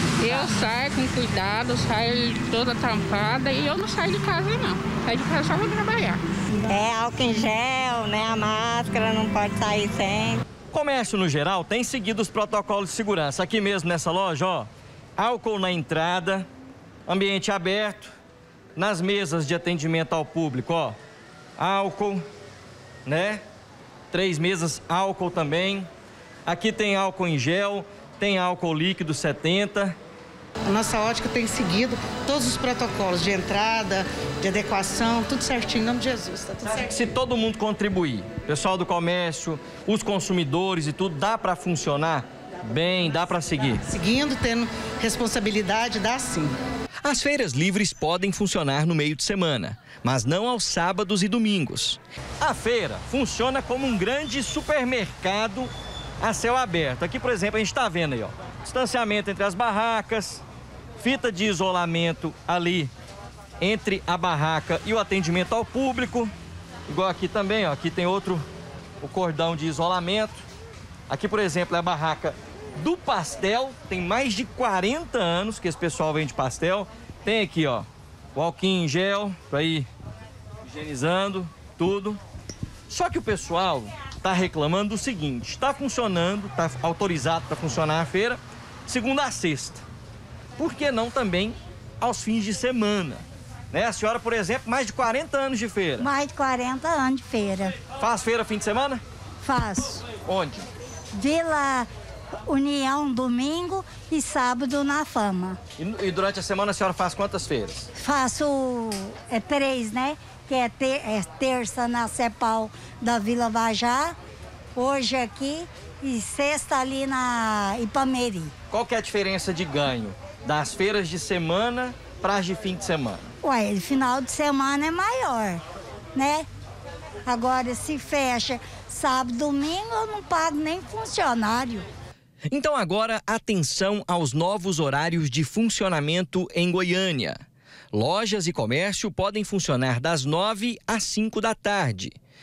Eu saio com cuidado, saio toda tampada e eu não saio de casa não. Saio de casa só para trabalhar. É álcool em gel, né? A máscara não pode sair sem. Comércio, no geral, tem seguido os protocolos de segurança. Aqui mesmo nessa loja, ó, álcool na entrada, ambiente aberto, nas mesas de atendimento ao público, ó, álcool, né? Três mesas, álcool também. Aqui tem álcool em gel, tem álcool líquido 70. A nossa ótica tem seguido todos os protocolos de entrada, de adequação, tudo certinho, em nome de Jesus. Tá tudo certo. Se todo mundo contribuir, pessoal do comércio, os consumidores e tudo, dá para funcionar bem, dá para seguir? Seguindo, tendo responsabilidade, dá sim. As feiras livres podem funcionar no meio de semana, mas não aos sábados e domingos. A feira funciona como um grande supermercado a céu aberto. Aqui, por exemplo, a gente está vendo aí, ó, distanciamento entre as barracas, fita de isolamento ali entre a barraca e o atendimento ao público. Igual aqui também, ó, aqui tem outro o cordão de isolamento. Aqui, por exemplo, é a barraca do pastel. Tem mais de 40 anos que esse pessoal vende pastel. Tem aqui, ó, o álcool em gel para ir higienizando tudo. Só que o pessoal está reclamando do seguinte: está funcionando, está autorizado para funcionar a feira, segunda a sexta. Por que não também aos fins de semana? Né? A senhora, por exemplo, mais de 40 anos de feira. Mais de 40 anos de feira. Faz feira fim de semana? Faço. Onde? Vila União domingo e sábado na Fama. E, e durante a semana a senhora faz quantas feiras? Faço é, três, né? Que é, ter, é terça na Cepal da Vila Vajá, hoje aqui e sexta ali na Ipameri. Qual que é a diferença de ganho das feiras de semana para as de fim de semana? Ué, final de semana é maior, né? Agora, se fecha sábado, domingo, eu não pago nem funcionário. Então agora atenção aos novos horários de funcionamento em Goiânia. Lojas e comércio podem funcionar das 9 às 5 da tarde.